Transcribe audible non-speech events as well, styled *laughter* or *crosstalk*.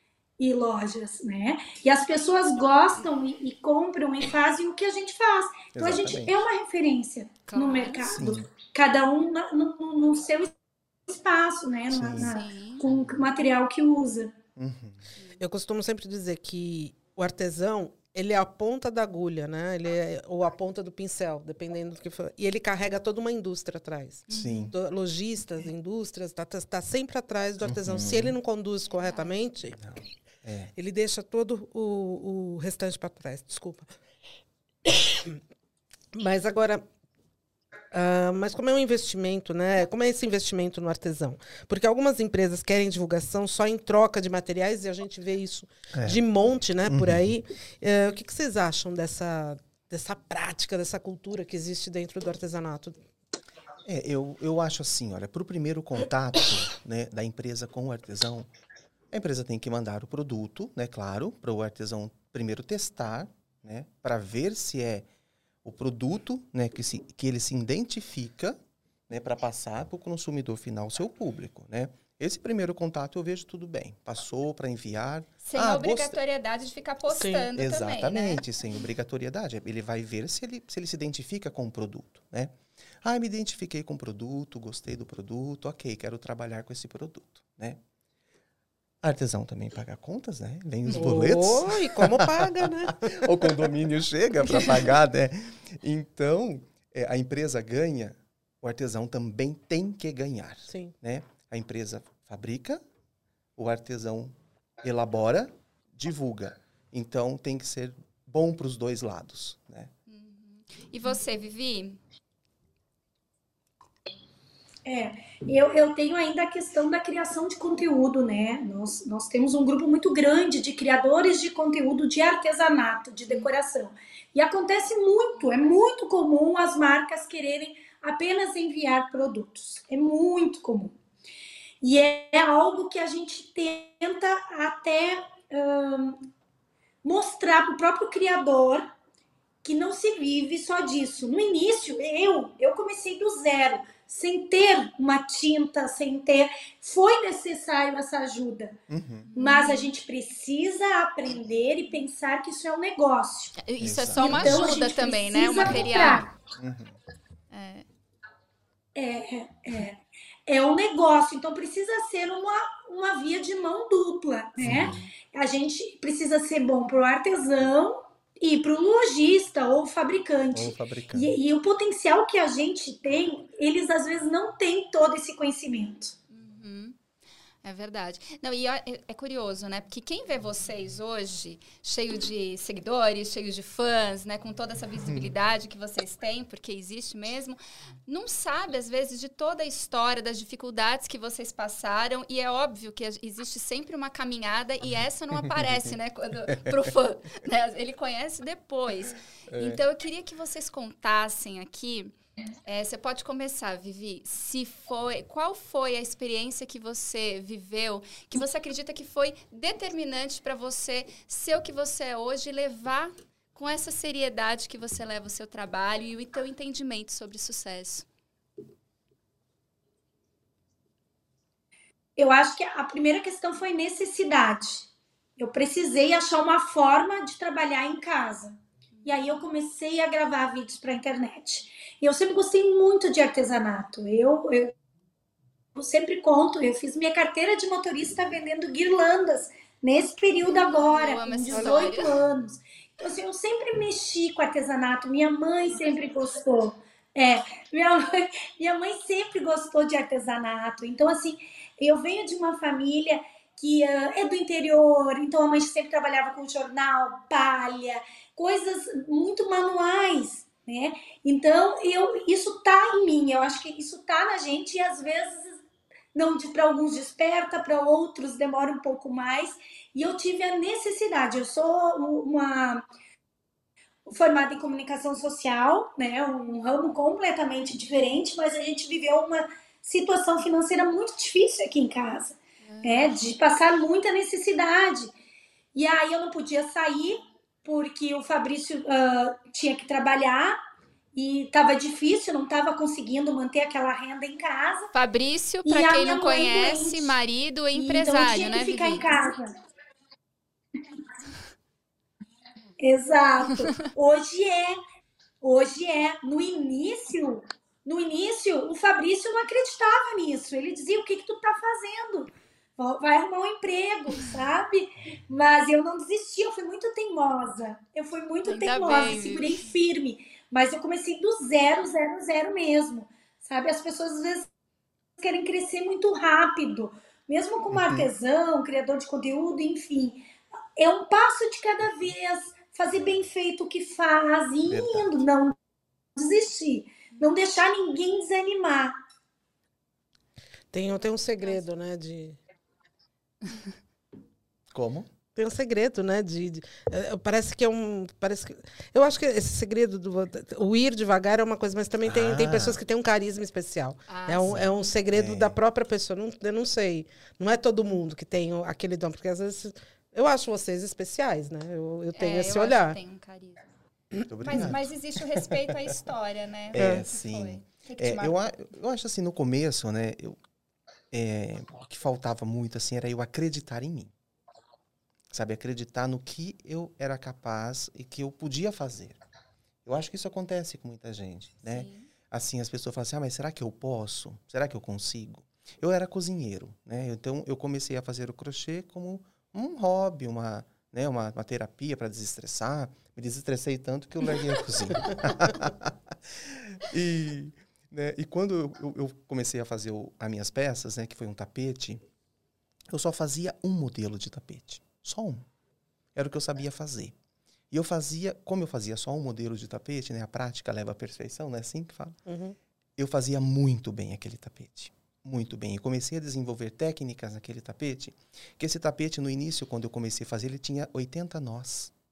e lojas, né? E as pessoas gostam e, e compram e fazem o que a gente faz. Então, a gente Exatamente. é uma referência Claro. no mercado. Sim. Cada um na- no, no- seu espaço, né? Na- na- com o material que usa. Uhum. Eu costumo sempre dizer que o artesão, ele é a ponta da agulha, né? Ele é, ou a ponta do pincel, dependendo do que for. E ele carrega toda uma indústria atrás. Sim. Lojistas, indústrias, está tá, tá sempre atrás do artesão. Uhum. Se ele não conduz corretamente, É. ele deixa todo o, o restante para trás. Desculpa. *coughs* Mas agora, ah, mas como é um investimento, né? Como é esse investimento no artesão? Porque algumas empresas querem divulgação só em troca de materiais e a gente vê isso É. de monte, né? Por Uhum. aí. Eh, o que, que vocês acham dessa dessa prática, dessa cultura que existe dentro do artesanato? É, eu, eu acho assim, olha, para o primeiro contato né, da empresa com o artesão, a empresa tem que mandar o produto, né, claro, para o artesão primeiro testar, né, para ver se é o produto né, que, se, que ele se identifica né, para passar para o consumidor final, seu público. Né. Esse primeiro contato eu vejo tudo bem. Passou para enviar. Sem Ah, obrigatoriedade de ficar postando também, né? Exatamente, sem obrigatoriedade. Ele vai ver se ele, se ele se identifica com o produto, né? Ah, me identifiquei com o produto, gostei do produto, ok, quero trabalhar com esse produto, né? Artesão também paga contas, né? Vem os boletos, Oh, *laughs* e como paga, né? *laughs* o condomínio chega para pagar, né? Então, é, a empresa ganha, o artesão também tem que ganhar, Sim. né? A empresa fabrica, o artesão elabora, divulga. Então, tem que ser bom para os dois lados, né? E você, Vivi? É, eu, eu tenho ainda a questão da criação de conteúdo, né? Nós, nós temos um grupo muito grande de criadores de conteúdo de artesanato, de decoração. E acontece muito, é muito comum as marcas quererem apenas enviar produtos. É muito comum. E é algo que a gente tenta até hum, mostrar para o próprio criador que não se vive só disso. No início, eu, eu comecei do zero sem ter uma tinta, sem ter. Foi necessário essa ajuda. Uhum. Mas a gente precisa aprender e pensar que isso é um negócio. Isso é só uma Então, ajuda também, né? O material. Uhum. É um negócio, então precisa ser uma, uma via de mão dupla, né? A gente precisa ser bom para o artesão e para o lojista ou fabricante. Ou fabricante. E, e o potencial que a gente tem, eles às vezes não têm todo esse conhecimento. Uhum. É verdade. Não, e é, é curioso, né? Porque quem vê vocês hoje, cheio de seguidores, cheio de fãs, né? Com toda essa visibilidade que vocês têm, porque existe mesmo, não sabe, às vezes, de toda a história, das dificuldades que vocês passaram. E é óbvio que existe sempre uma caminhada e essa não aparece, né? *laughs* Quando, pro fã. Né? Ele conhece depois. Então, eu queria que vocês contassem aqui. É, você pode começar, Vivi. Se foi, qual foi a experiência que você viveu, que você acredita que foi determinante para você ser o que você é hoje e levar com essa seriedade que você leva o seu trabalho e o teu entendimento sobre sucesso? Eu acho que a primeira questão foi necessidade. Eu precisei achar uma forma de trabalhar em casa. E aí eu comecei a gravar vídeos para a internet. E eu sempre gostei muito de artesanato. Eu, eu, eu sempre conto, eu fiz minha carteira de motorista vendendo guirlandas nesse período agora, com essa 18 história. anos. Então, assim, eu sempre mexi com artesanato. Minha mãe sempre gostou. É, minha *laughs* mãe, minha mãe sempre gostou de artesanato. Então, assim, eu venho de uma família que ah, é do interior, então a mãe sempre trabalhava com jornal, palha, coisas muito manuais. né? Então, eu, isso tá em mim, eu acho que isso tá na gente e às vezes não para alguns desperta, para outros demora um pouco mais. E eu tive a necessidade, eu sou uma formada em comunicação social, né, um ramo completamente diferente, mas a gente viveu uma situação financeira muito difícil aqui em casa, né, de passar muita necessidade. E aí eu não podia sair porque o Fabrício uh, tinha que trabalhar e estava difícil, não estava conseguindo manter aquela renda em casa. Fabrício, para quem não conhece, doente. marido e empresário, então, tinha que né, ficar Vivi? em casa. Exato. Hoje é. Hoje é. No início, no início, o Fabrício não acreditava nisso. Ele dizia: o que, que tu tá fazendo? Vai arrumar um emprego, sabe? Mas eu não desisti, eu fui muito teimosa. Eu fui muito Ainda teimosa, bem, segurei firme. Mas eu comecei do zero, zero, zero mesmo. Sabe? As pessoas às vezes querem crescer muito rápido. Mesmo como uhum. artesão, criador de conteúdo, enfim. É um passo de cada vez fazer bem feito o que faz, e indo, não desistir, não deixar ninguém desanimar. Tem, tem um segredo, né, de... Como? Tem um segredo, né? De, de, eh, parece que é um. Parece que, eu acho que esse segredo do o ir devagar é uma coisa, mas também tem, ah. tem pessoas que têm um carisma especial. Ah, é, um, é um segredo é. da própria pessoa. Não, eu não sei. Não é todo mundo que tem aquele dom, porque às vezes eu acho vocês especiais, né? Eu, eu tenho é, esse eu olhar. Acho que tem um carisma. Mas, mas, existe o respeito à história, né? É, sim. Que que é, eu, eu acho assim, no começo, né? Eu, é, o que faltava muito, assim, era eu acreditar em mim. Sabe? Acreditar no que eu era capaz e que eu podia fazer. Eu acho que isso acontece com muita gente, né? Sim. Assim, as pessoas falam assim, ah, mas será que eu posso? Será que eu consigo? Eu era cozinheiro, né? Então, eu comecei a fazer o crochê como um hobby, uma, né, uma, uma terapia para desestressar. Me desestressei tanto que eu larguei a cozinha. *laughs* e, né, e quando eu, eu, comecei a fazer o, as minhas peças, né, que foi um tapete, eu só fazia um modelo de tapete. Só um. Era o que eu sabia fazer. E eu fazia, como eu fazia só um modelo de tapete, né, a prática leva à perfeição, não é assim que fala? Uhum. Eu fazia muito bem aquele tapete muito bem. E comecei a desenvolver técnicas naquele tapete, que esse tapete, no início, quando eu comecei a fazer, ele tinha 80 nós.